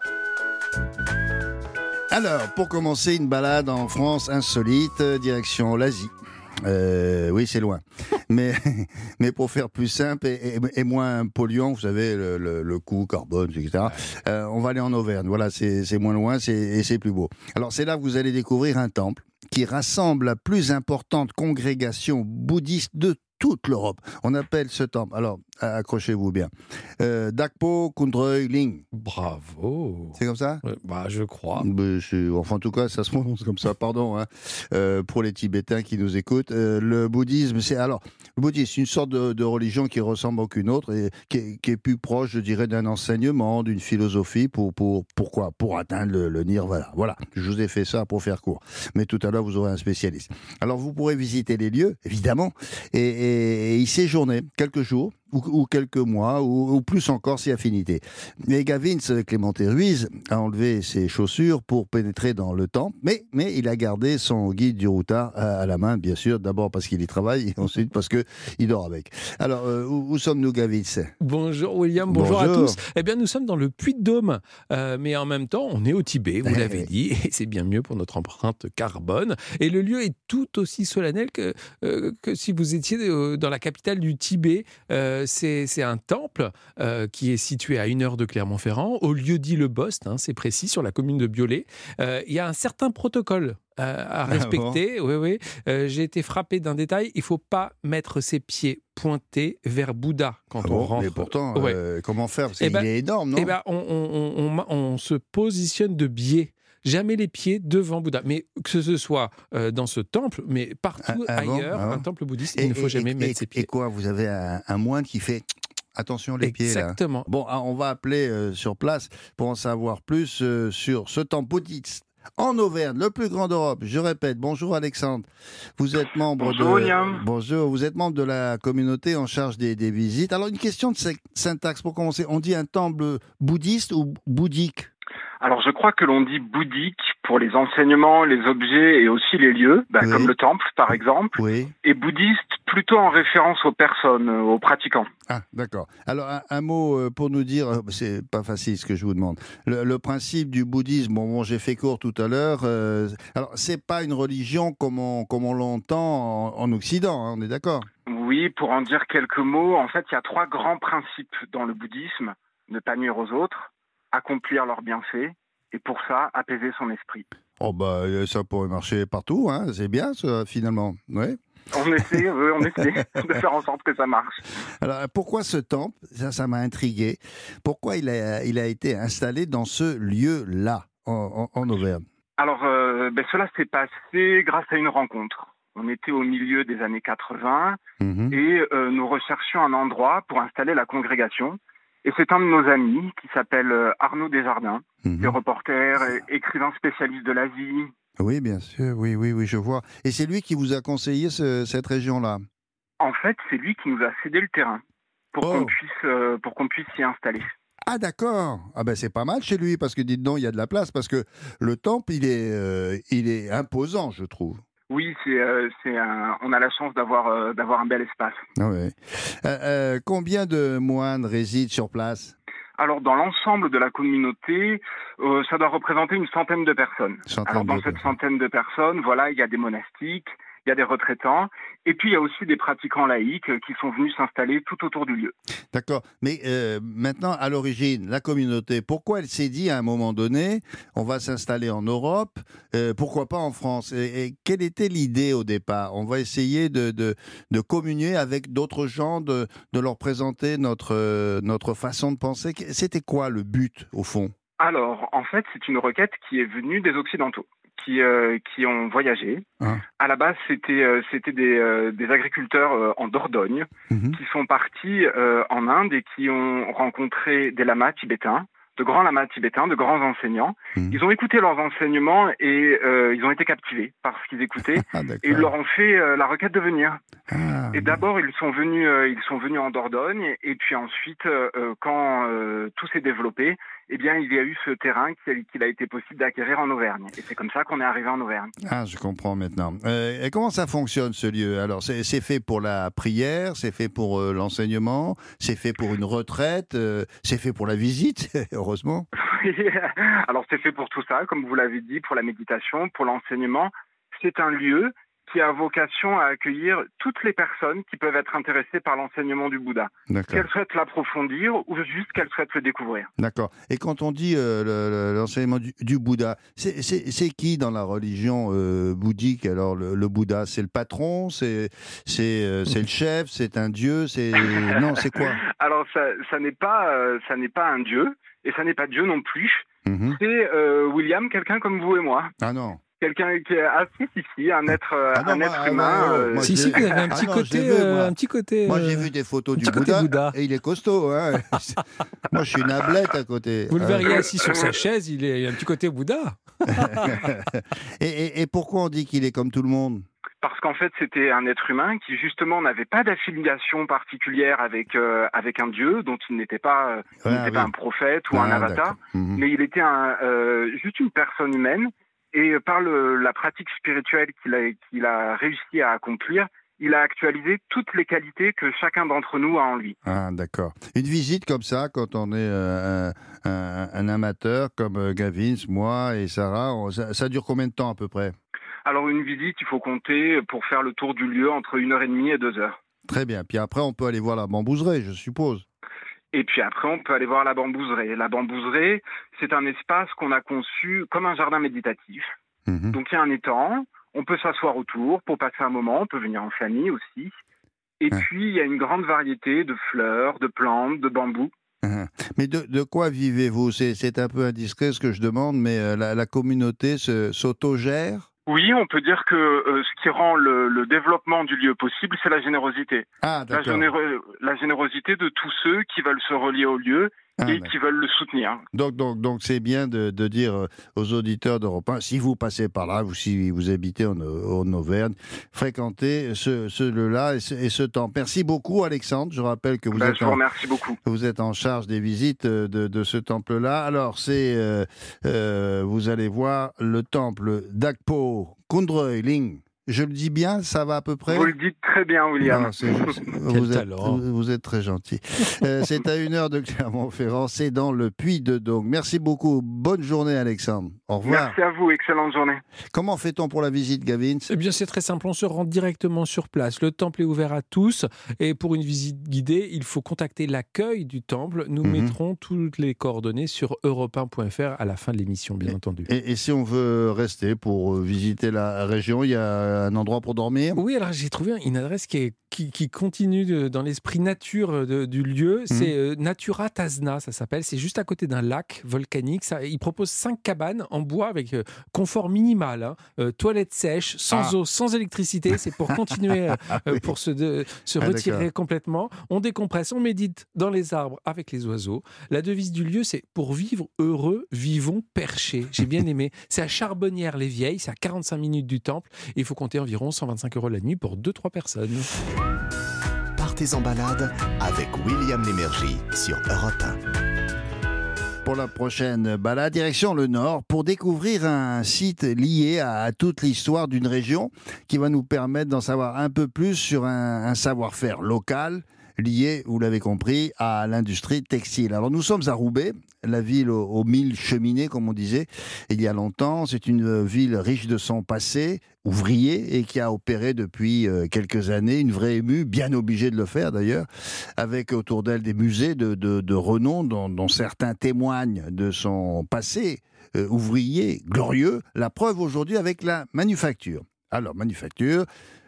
Alors, pour commencer, une balade en France insolite, direction l'Asie. Euh, oui, c'est loin. mais, mais pour faire plus simple et, moins polluant, vous savez, le, coût carbone, etc., euh, on va aller en Auvergne. Voilà, c'est moins loin et c'est plus beau. Alors, c'est là que vous allez découvrir un temple qui rassemble la plus importante congrégation bouddhiste de toute l'Europe. On appelle ce temple, alors accrochez-vous bien, euh, Dakpo Kundreuil Ling. Bravo. C'est comme ça? Bah, je crois. Enfin, en tout cas, ça se prononce comme ça. Pardon hein. euh, pour les Tibétains qui nous écoutent. Euh, le bouddhisme, c'est alors le bouddhisme, c'est une sorte de, religion qui ressemble à aucune autre et qui est, plus proche, je dirais, d'un enseignement, d'une philosophie pour pour pourquoi? Pour atteindre le, nirvana. Voilà. Je vous ai fait ça pour faire court. Mais tout à l'heure, vous aurez un spécialiste. Alors, vous pourrez visiter les lieux, évidemment, et y séjourner quelques jours ou, quelques mois, ou, plus encore si affinité. Mais Gavins, Clémenté Ruiz, a enlevé ses chaussures pour pénétrer dans le temple, mais, mais il a gardé son guide du routard à, la main, bien sûr, d'abord parce qu'il y travaille, et ensuite parce qu'il dort avec. Alors, euh, où, sommes-nous, Gavins Bonjour William, bonjour, à tous. Eh bien, nous sommes dans le Puy-de-Dôme, euh, mais en même temps, on est au Tibet, vous eh l'avez dit, et c'est bien mieux pour notre empreinte carbone. Et le lieu est tout aussi solennel que, euh, que si vous étiez dans la capitale du Tibet. Euh, c'est un temple euh, qui est situé à une heure de Clermont-Ferrand, au lieu dit le Bost, hein, c'est précis, sur la commune de Biolay. Euh, il y a un certain protocole à ah respecter. oui, oui. J'ai été frappé d'un détail. Il faut pas mettre ses pieds pointés vers Bouddha quand ah on rentre. Mais pourtant, comment faire? Parce eh qu'il ben, est énorme, non? eh ben, on, on, se positionne de biais jamais les pieds devant Bouddha. Mais que ce soit euh, dans ce temple, mais partout ah, ah ailleurs, ah un temple bouddhiste, il ne faut jamais mettre ses pieds. Et quoi Vous avez un, moine qui fait Attention les pieds là. Exactement. Bon, on va appeler euh, sur place pour en savoir plus euh, sur ce temple bouddhiste en Auvergne, le plus grand d'Europe. Je répète, bonjour Alexandre. Vous êtes membre bonjour, de William. Bonjour, vous êtes membre de la communauté en charge des, des visites. Alors une question de syntaxe pour commencer. On dit un temple bouddhiste ou bouddhique? Alors je crois que l'on dit bouddhique pour les enseignements, les objets et aussi les lieux, bah, comme le temple par exemple, oui. et bouddhiste plutôt en référence aux personnes, euh, aux pratiquants. Ah d'accord. Alors un, mot euh, pour nous dire, euh, c'est pas facile ce que je vous demande. Le, principe du bouddhisme, bon, j'ai fait court tout à l'heure. alors c'est pas une religion comme on, comme on l'entend en, Occident, hein, on est d'accord? Oui, pour en dire quelques mots, en fait il y a trois grands principes dans le bouddhisme ne pas nuire aux autres accomplir leurs bienfaits et pour ça, apaiser son esprit. Oh bah euh, ça pourrait marcher partout, hein. c'est bien ça finalement, ouais. On essaie, on essaie de faire en sorte que ça marche. Alors pourquoi ce temple? Ça, ça m'a intrigué. Pourquoi il a, il a été installé dans ce lieu-là, en, Auvergne? Alors, euh, ben, cela s'est passé grâce à une rencontre. On était au milieu des années 80 Mhm. et euh, nous recherchions un endroit pour installer la congrégation. Et c'est un de nos amis qui s'appelle euh, Arnaud Desjardins, qui est reporter, et écrivain spécialiste de l'Asie. Oui, bien sûr, oui, oui, oui, je vois. Et c'est lui qui vous a conseillé ce- cette région-là? En fait, c'est lui qui nous a cédé le terrain pour Oh. qu'on puisse, euh, pour qu'on puisse s'y installer. Ah d'accord. Ah ben c'est pas mal chez lui parce que dites donc il y a de la place parce que le temple il est euh, il est imposant je trouve. Oui, c'est, euh, c'est un- on a la chance d'avoir, euh, d'avoir un bel espace. Ah ouais. Euh, combien de moines résident sur place? Alors, dans l'ensemble de la communauté, euh, ça doit représenter une centaine de personnes. Centaine Alors, dans cette centaine de personnes, voilà, il y a des monastiques, il y a des retraitants, et puis il y a aussi des pratiquants laïcs euh, qui sont venus s'installer tout autour du lieu. D'accord. Mais euh, maintenant à l'origine la communauté pourquoi elle s'est dit à un moment donné on va s'installer en Europe euh, pourquoi pas en France? Et, et quelle était l'idée au départ? On va essayer de, de, de communier avec d'autres gens de, de leur présenter notre euh, notre façon de penser. C'était quoi le but au fond? Alors, en fait, c'est une requête qui est venue des Occidentaux, qui, euh, qui ont voyagé. Ah. À la base, c'était euh, c'était des, euh, des agriculteurs en Dordogne Mhm. qui sont partis en Inde et qui ont rencontré des lamas tibétains, de grands lamas tibétains, de grands enseignants. Mhm. Ils ont écouté leurs enseignements et ils ont été captivés par ce qu'ils écoutaient. Ah, Et ils leur ont fait la requête de venir. Ah, Et d'abord, ils sont venus, ils sont venus en Dordogne, et puis ensuite, quand tout s'est développé, eh bien, il y a eu ce terrain qu'il a, été possible d'acquérir en Auvergne. Et c'est comme ça qu'on est arrivé en Auvergne. Ah, je comprends maintenant. Euh, et comment ça fonctionne ce lieu? Alors, c'est fait pour la prière, c'est fait pour euh, l'enseignement, c'est fait pour une retraite, euh, c'est fait pour la visite, heureusement. Alors, c'est fait pour tout ça, comme vous l'avez dit, pour la méditation, pour l'enseignement. C'est un lieu qui a vocation à accueillir toutes les personnes qui peuvent être intéressées par l'enseignement du Bouddha, qu'elles souhaitent l'approfondir ou juste qu'elles souhaitent le découvrir. D'accord. Et quand on dit euh, le- le- l'enseignement du, du Bouddha, c'est- qui dans la religion euh, bouddhique? Alors, le, le Bouddha, c'est le patron, c'est c'est euh, c'est le chef, c'est un dieu, c'est non, c'est quoi? Alors, ça, ça n'est pas, ça n'est pas un dieu, et ça n'est pas Dieu non plus. Mhm. C'est William, quelqu'un comme vous et moi. Ah non. Quelqu'un qui est assez ici, un être, euh, Ah non, un moi, être ah, humain. moi, euh, moi, si, si, vous avez un Ah petit non, côté. vu, euh, moi. un petit côté Moi, euh, j'ai vu des photos du Bouddha, Bouddha. et il est costaud. Hein. Moi, je suis une ablette à côté. Vous le Euh, verriez assis sur sa chaise, il, est, il a un petit côté Bouddha. et, et- et pourquoi on dit qu'il est comme tout le monde? Parce qu'en fait, c'était un être humain qui, justement, n'avait pas d'affiliation particulière avec, euh, avec un dieu, dont il n'était pas, euh, il Ouais, n'était oui. pas un prophète ou un Ah, avatar. Mhm. mais il était un, euh, juste une personne humaine. Et par le, la pratique spirituelle qu'il a, qu'il a réussi à accomplir, il a actualisé toutes les qualités que chacun d'entre nous a en lui. Ah, d'accord. Une visite comme ça, quand on est euh, un, amateur comme euh, Gavins, moi et Sarah, on- ça, ça dure combien de temps à peu près? Alors une visite, il faut compter pour faire le tour du lieu entre une heure et demie et deux heures. Très bien. Puis après, on peut aller voir la bambouserie, je suppose. Et puis après, on peut aller voir la bambouserie. La bambouserie, c'est un espace qu'on a conçu comme un jardin méditatif. Mhm. Donc il y a un étang, on peut s'asseoir autour pour passer un moment, on peut venir en famille aussi. Et puis il y a une grande variété de fleurs, de plantes, de bambous. Mhm. Mais de, de quoi vivez-vous? C'est c'est un peu indiscret ce que je demande, mais euh, la, la communauté s'autogère? Oui, on peut dire que euh, ce qui rend le, le développement du lieu possible, c'est la générosité. Ah, La, d'accord. généro- la générosité de tous ceux qui veulent se relier au lieu Ah, et qui veulent le soutenir. Donc, donc, donc, c'est bien de, de dire euh, aux auditeurs d'Europe 1, si vous passez par là, ou si vous habitez en, en Auvergne, fréquentez ce, ce lieu-là et ce, et ce temple. Merci beaucoup, Alexandre. Je rappelle que vous, Ben, êtes, je vous en, beaucoup. vous êtes en charge des visites euh, de, de ce temple-là. Alors, c'est, euh, euh, vous allez voir le temple d'Akpo Kundreuling. Je le dis bien, ça va à peu près Vous le dites très bien, William. non, c'est juste- vous, êtes, talent. vous êtes très gentil. Euh, c'est à une heure de Clermont-Ferrand, c'est dans le Puy de Dôme. Merci beaucoup. Bonne journée, Alexandre. Au revoir. Merci à vous, excellente journée. Comment fait-on pour la visite, Gavin? Eh bien, c'est très simple. On se rend directement sur place. Le temple est ouvert à tous. Et pour une visite guidée, il faut contacter l'accueil du temple. Nous Mhm. mettrons toutes les coordonnées sur europe1.fr à la fin de l'émission, bien entendu. et, et si on veut rester pour euh, visiter la région, il y a un endroit pour dormir. Oui, alors j'ai trouvé une adresse qui, est, qui, continue dans l'esprit nature du lieu. Mmh. C'est Natura Tazna, ça s'appelle. C'est juste à côté d'un lac volcanique. Ça, il propose cinq cabanes en bois avec confort minimal, hein. toilettes sèches, sans ah. eau, sans électricité. C'est pour continuer, pour se, se ah, retirer complètement. On décompresse, on médite dans les arbres avec les oiseaux. La devise du lieu, c'est pour vivre heureux, vivons perchés. J'ai bien aimé. C'est à Charbonnières-les-Vieilles, c'est à 45 minutes du temple. il faut compter environ 125 euros la nuit pour 2-3 personnes. Partez en balade avec William Lémergie sur Europe 1 pour la prochaine balade, direction le nord, pour découvrir un site lié à, toute l'histoire d'une région qui va nous permettre d'en savoir un peu plus sur un savoir-faire local lié, vous l'avez compris, à l'industrie textile. Alors nous sommes à Roubaix, la ville aux, mille cheminées, comme on disait il y a longtemps. C'est une ville riche de son passé, ouvrier, et qui a opéré depuis euh, quelques années une vraie émue, bien obligée de le faire d'ailleurs, avec autour d'elle des musées de, renom dont, certains témoignent de son passé euh, ouvrier glorieux. La preuve aujourd'hui avec la manufacture. Alors, manufacture,